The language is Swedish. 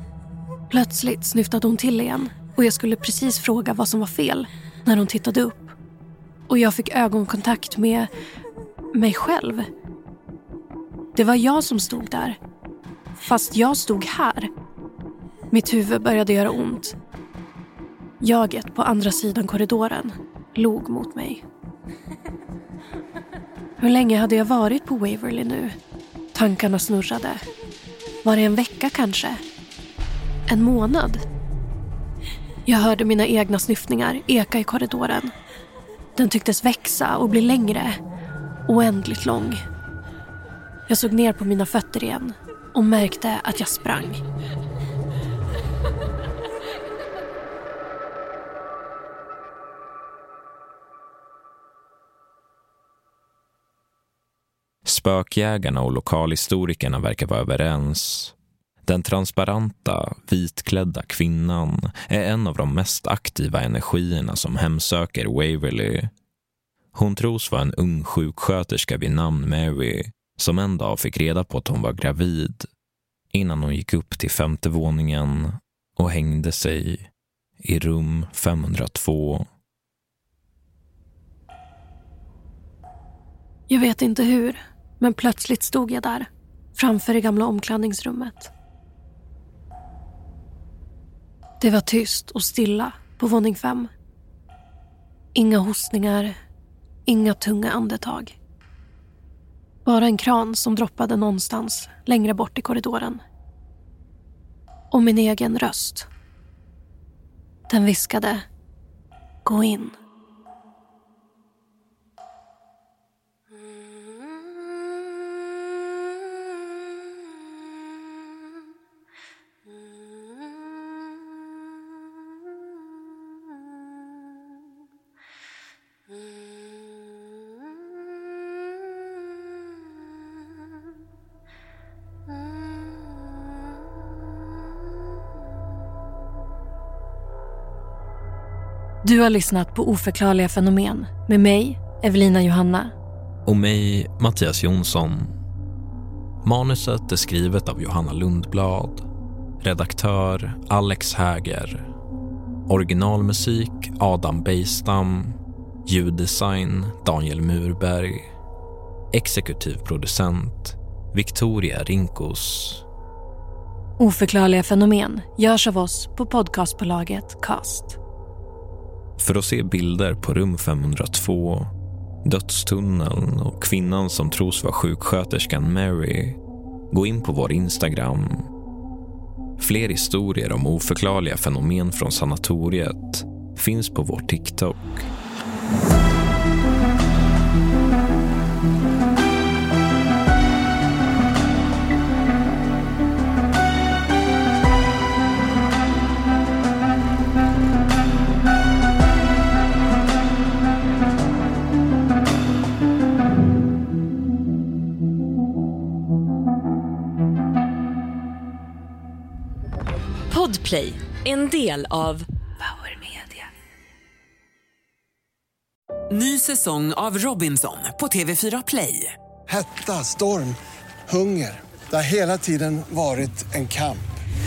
Plötsligt snyftade hon till igen och jag skulle precis fråga vad som var fel när hon tittade upp. Och jag fick ögonkontakt med mig själv. Det var jag som stod där. Fast jag stod här. Mitt huvud började göra ont. Jaget på andra sidan korridoren log mot mig. Hur länge hade jag varit på Waverly nu? Tankarna snurrade. Var det en vecka kanske? En månad? Jag hörde mina egna snyftningar eka i korridoren. Den tycktes växa och bli längre. Oändligt lång. Jag såg ner på mina fötter igen och märkte att jag sprang. Spökjägarna och lokalhistorikerna verkar vara överens. Den transparenta, vitklädda kvinnan är en av de mest aktiva energierna som hemsöker Waverly. Hon tros vara en ung sjuksköterska vid namn Mary som en dag fick reda på att hon var gravid innan hon gick upp till femte våningen och hängde sig i rum 502. Jag vet inte hur, men plötsligt stod jag där framför det gamla omklädningsrummet. Det var tyst och stilla på våning fem. Inga hostningar, inga tunga andetag. Bara en kran som droppade någonstans längre bort i korridoren. Och min egen röst. Den viskade Gå in. Du har lyssnat på Oförklarliga fenomen med mig, Evelina Johanna. Och mig, Mattias Jonsson. Manuset är skrivet av Johanna Lundblad. Redaktör Alex Häger. Originalmusik Adam Bejstam. Ljuddesign Daniel Murberg. Exekutiv producent Victoria Rinkos. Oförklarliga fenomen görs av oss på podcastbolaget Cast. För att se bilder på rum 502, dödstunneln och kvinnan som tros vara sjuksköterskan Mary, gå in på vår Instagram. Fler historier om oförklarliga fenomen från sanatoriet finns på vår TikTok. Del av Power Media. Ny säsong av Robinson på TV4 Play. Hetta, storm, hunger. Det har hela tiden varit en kamp.